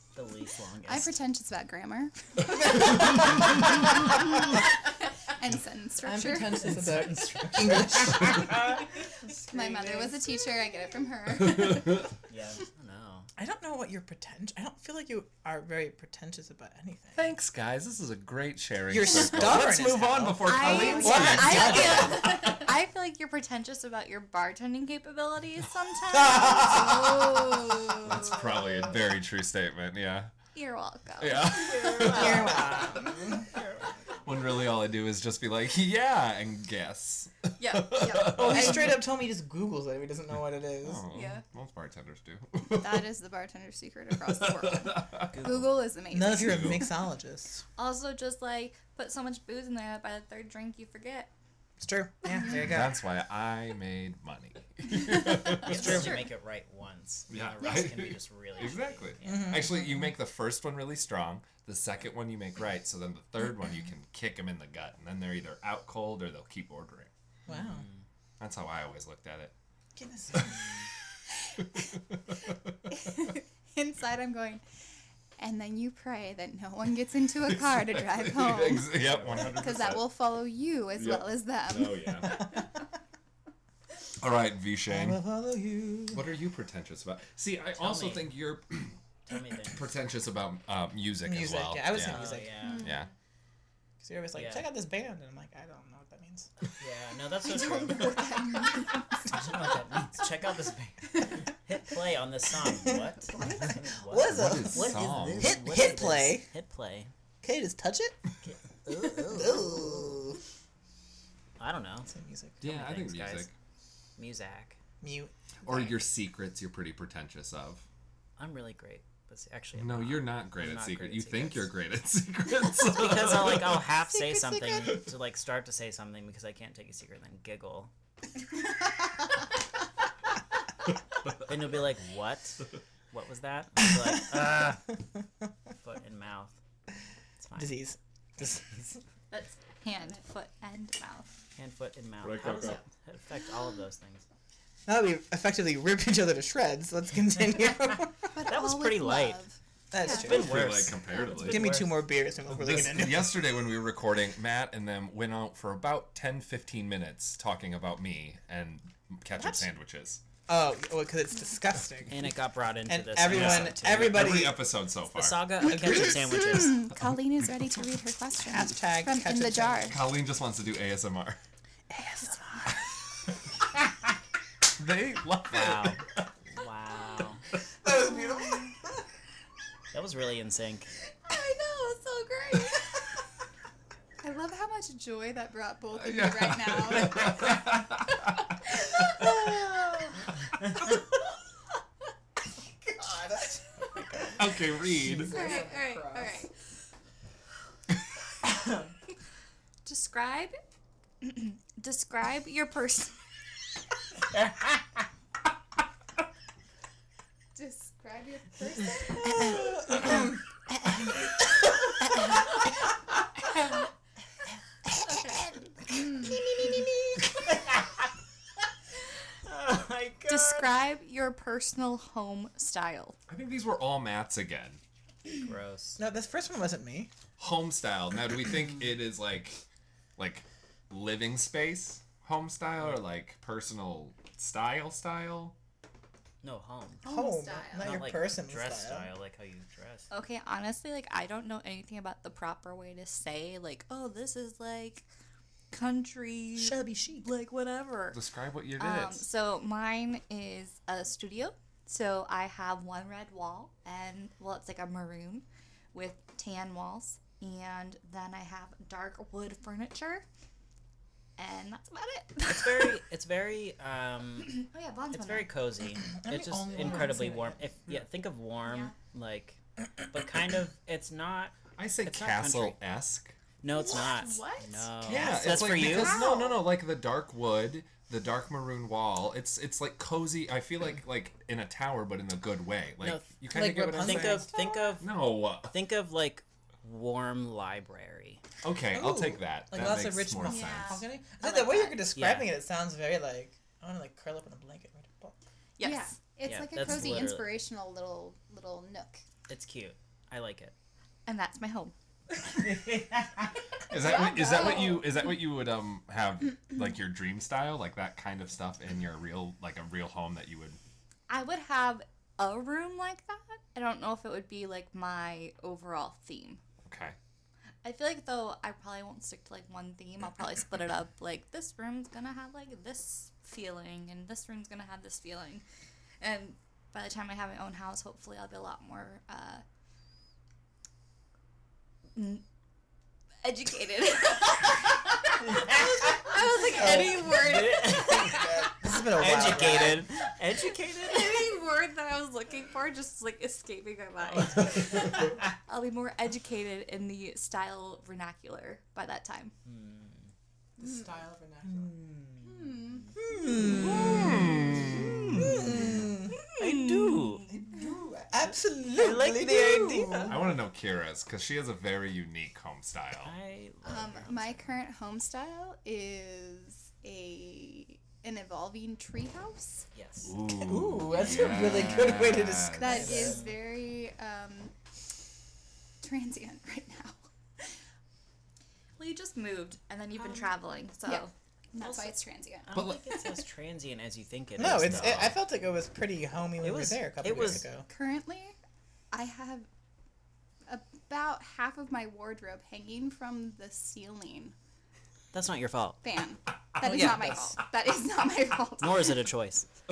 The least longest. I'm pretentious about grammar. and sentence I'm structure. pretentious about English. My mother was a teacher. I get it from her. yeah. I don't know. I don't know what you're pretentious. I don't feel like you are very pretentious about anything. Thanks, guys. This is a great sharing. You're circle. stubborn Let's as move on hell. before I- Colleen's What? I feel, I feel like you're pretentious about your bartending capabilities sometimes. That's probably a very true statement. Yeah. you're welcome. Yeah. You're welcome. when really all I do is just be like, yeah, and guess. Yeah. Oh, he straight up told me he just Googles it. He doesn't know what it is. Oh, Yeah. Most bartenders do. That is the bartender's secret across the world. Google is amazing. None of you are mixologist. Also, just like put so much booze in there that by the third drink you forget. It's true. Yeah, there you go. That's why I made money. It's true. You make it right once. Yeah, The rest right. can be just really shitty. Exactly. Mm-hmm. Actually, you make the first one really strong, the second one you make right, so then the third one you can kick them in the gut, and then they're either out cold or they'll keep ordering. Wow. Mm, That's how I always looked at it. Goodness. Inside, I'm going. And then you pray that no one gets into a car to drive home, Ex- yep, 100%. because that will follow you as Yep. well as them. Oh, yeah. All right, V I will Shane. follow you. What are you pretentious about? See, I also Um, me. think you're Tell me things. pretentious about uh, music, as Music. well. Yeah, I was yeah. gonna Oh, Music. yeah. yeah. Because you're always like, Yeah. check out this band. And I'm like, I don't know what that means. Yeah, no, that's so true. I don't know what that means. Check out this band. Hit play on this song. What? What? What is What a is What is song? this? Hit- What hit is this? play. Hit play. Can you just touch it? Ooh. I don't know. It's in music. Yeah, I think things, music. guys. Music. Mute. Or your secrets you're pretty pretentious of. I'm really great. But see, actually, I'm No, not. you're not great I'm at not secret. great at you think secrets. you're great at secrets. Because I'll like I'll "Oh, half say something to like start to say something because I can't take a secret and then giggle. then you'll be like, "What? What was that?" I'll be like, "Ah, foot and mouth." It's fine. Disease. Dis- That's Hand, foot, and mouth. Hand, foot, and mouth. Right, How right, does that affect all of those things? Now that we effectively rip each other to shreds, let's continue. But That was all with pretty light. love. That's It's true. been like worse. comparatively. Give me two more beers and we're really This- gonna do. yesterday when we were recording, Matt and them went out for about 10, 15 minutes talking about me and ketchup sandwiches. Oh, because it's disgusting. And it got brought into And this. everyone, episode, too. everybody, Every episode so The far. saga of ketchup sandwiches. Colleen is ready to read her question Hashtag from in ketchup the jar. Colleen just wants to do ASMR. They love Wow. it. wow. That Oh, was beautiful. That was really in sync. I know, it's so great. I love how much joy that brought Uh, both of you Yeah. right now. God. okay, read. All right, all right, all right. describe, describe your person. Describe your person. Oh my god. Describe your personal home style. I think these were all Matt's again. Gross. No, this first one wasn't me. Home style. Now, do we think it is like, like, living space home style or like personal style style? No home. Home, style. not Not your like person dress style. like how you dress. Okay, honestly, like I don't know anything about the proper way to say like, oh, this is like country, Shabby chic. like whatever. Describe what you did. Um, so mine is a studio. So I have one red wall, and well, it's like a maroon with tan walls, and then I have dark wood furniture, and that's about It's it. very it's very um oh yeah, Vaughn's it's one very now. cozy. I'm It's the just only one who incredibly hasn't seen it warm. yet. If yeah, think of warm, Yeah. like but kind of it's not I say it's not country. castle esque. no it's not. What? No. Yeah, it's that's like for you? because- no, no, no. Like the dark wood, the dark maroon wall. It's it's like cozy. I feel like like in a tower, but in a good way. Like No, you kind of like get what I'm Think saying. of think of no. think of like warm library. Okay, I'll Ooh, take that. Like that lots makes of rich more mahogany. sense. Yeah. mahogany. I I think the like way that. you're describing it, it sounds very like I want to like curl up in a blanket and read a book. Yes. Yeah, it's Yeah, like a that's cozy, literally- inspirational little little nook. It's cute. I like it. And that's my home. Is that what, is that what you is that what you would um have like your dream style like that kind of stuff in your real like a real home that you would I would have a room like that. I don't know if it would be like my overall theme. okay I feel like though I probably won't stick to like one theme. I'll probably split it up. Like this room's gonna have like this feeling, and this room's gonna have this feeling. And by the time I have my own house, hopefully I'll be a lot more uh, n- educated. I was like, any word, This has been a wild ride. Educated. Educated. any word that I was looking for, just like escaping my mind. I'll be more educated in the style vernacular by that time. The style vernacular. Hmm. Mm. I do. Ooh, Mm. absolutely the idea. I want to know Kira's because she has a very unique home style I Um, my current home style is a an evolving treehouse yes. Ooh, that's a really good way to describe. that is very um, transient right now. Well, you just moved, and then you've been traveling, so yeah. That's why it's transient. I But don't like- think it's as transient as you think it is. No, it's. though. It, I felt like it was pretty homey when It we were was- there a couple it years was- ago. Currently, I have about half of my wardrobe hanging from the ceiling That's not your fault. fan. That is Oh, yeah, not my fault. That is not my fault. Nor is it a choice.